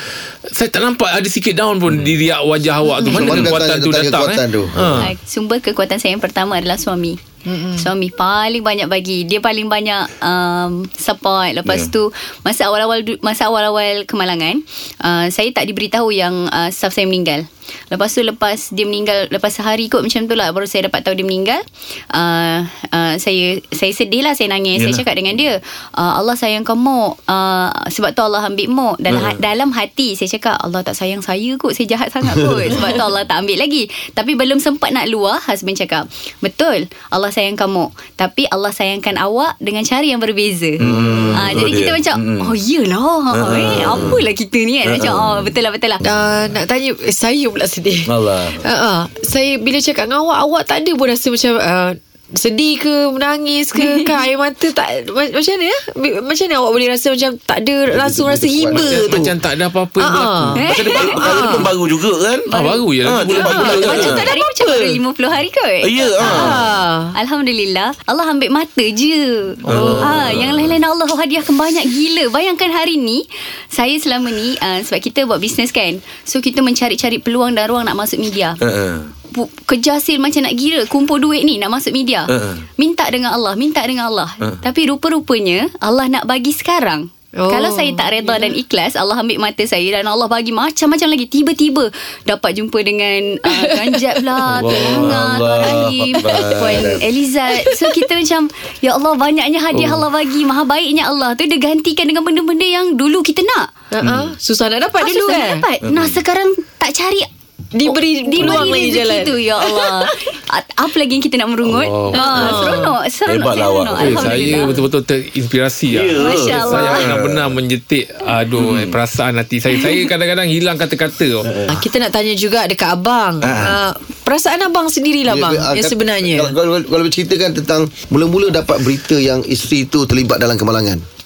Saya tak nampak ada sikit down pun di riak wajah awak tu. Mana Mana kekuatan datang- tu datang datang kekuatan eh? tu? Ha. Uh, sumber kekuatan saya yang pertama adalah suami. Mm-hmm. Suami paling banyak bagi. Dia paling banyak um, support. Lepas yeah. tu masa awal-awal du- masa awal-awal kemalangan, uh, saya tak diberitahu yang uh, staff saya meninggal. Lepas tu lepas dia meninggal lepas sehari kot macam tu lah baru saya dapat tahu dia meninggal. Uh, uh, saya saya sedih lah saya nangis. Saya Yalah. cakap dengan dia, uh, Allah sayang kamu. Uh, sebab tu Allah ambil mu dalam uh. dalam hati saya cakap Allah tak sayang saya kot. Saya jahat sangat kot. sebab tu Allah tak ambil lagi. Tapi belum sempat nak luar, husband cakap, "Betul. Allah sayang kamu. Tapi Allah sayangkan awak dengan cara yang berbeza." Hmm, uh, jadi betul kita dia. macam, Hmm. ha. "Oh iyalah. Uh. Eh, apalah kita ni kan?" Macam, "Oh, betul lah, betul lah." Uh, nak tanya eh, Saya pula sedih Allah. uh-uh. Saya bila cakap dengan awak Awak tak ada pun rasa macam uh, Sedih ke Menangis ke Kan air mata tak ma- Macam mana ya? Bi- Macam mana awak boleh rasa Macam tak ada Langsung rasa begitu kuat. hiba Macam, tu macam tak ada apa-apa yang Ah, ah. berlaku. Pasal dia baru, perkara dia pun baru juga kan? Ah, baru je lah. Ah, dia baru juga. Macam lah. tak ada Hari macam apa-apa. baru 50 hari kot. Ya, ah. Ah. Alhamdulillah Allah ambil mata je oh. ha, Yang lain-lain Allah hadiahkan banyak gila Bayangkan hari ni Saya selama ni uh, Sebab kita buat bisnes kan So kita mencari-cari peluang dan ruang nak masuk media Ah. Bu- Kerja hasil macam nak gila Kumpul duit ni nak masuk media Uh-uh. Minta dengan Allah Minta dengan Allah Tapi rupa-rupanya Allah nak bagi sekarang Oh. ya. Oh, Kalau saya tak reda dan ikhlas Allah ambil mata saya Dan Allah bagi macam-macam lagi Tiba-tiba Dapat jumpa dengan uh, Ganjat lah Tuan Hanga Tuan Alim Puan Elizad So kita macam Ya Allah banyaknya hadiah Allah bagi Maha baiknya Allah Tu dia gantikan dengan benda-benda yang Dulu kita nak Uh-uh. Susah nak dapat Oh, Ah, dulu susah kan nak dapat. Nah sekarang tak cari Diberi diberi peluang lagi Oh, rezeki jalan. tu ya Allah. A- Apa lagi yang kita nak merungut? Allah. Ha, Oh. seronok, seronok. Hebatlah awak. seronok. Eh, Alhamdulillah. saya betul-betul terinspirasi lah. Ya. Masya Allah. Saya benar-benar menjetik aduh hmm. perasaan hati saya. Saya kadang-kadang hilang kata-kata. tau. Ah, kita nak tanya juga dekat abang. Ah. perasaan abang sendirilah bang Dia- dia- yang kat- sebenarnya. Kalau, kalau, kalau berceritakan tentang mula-mula dapat berita yang isteri tu terlibat dalam kemalangan.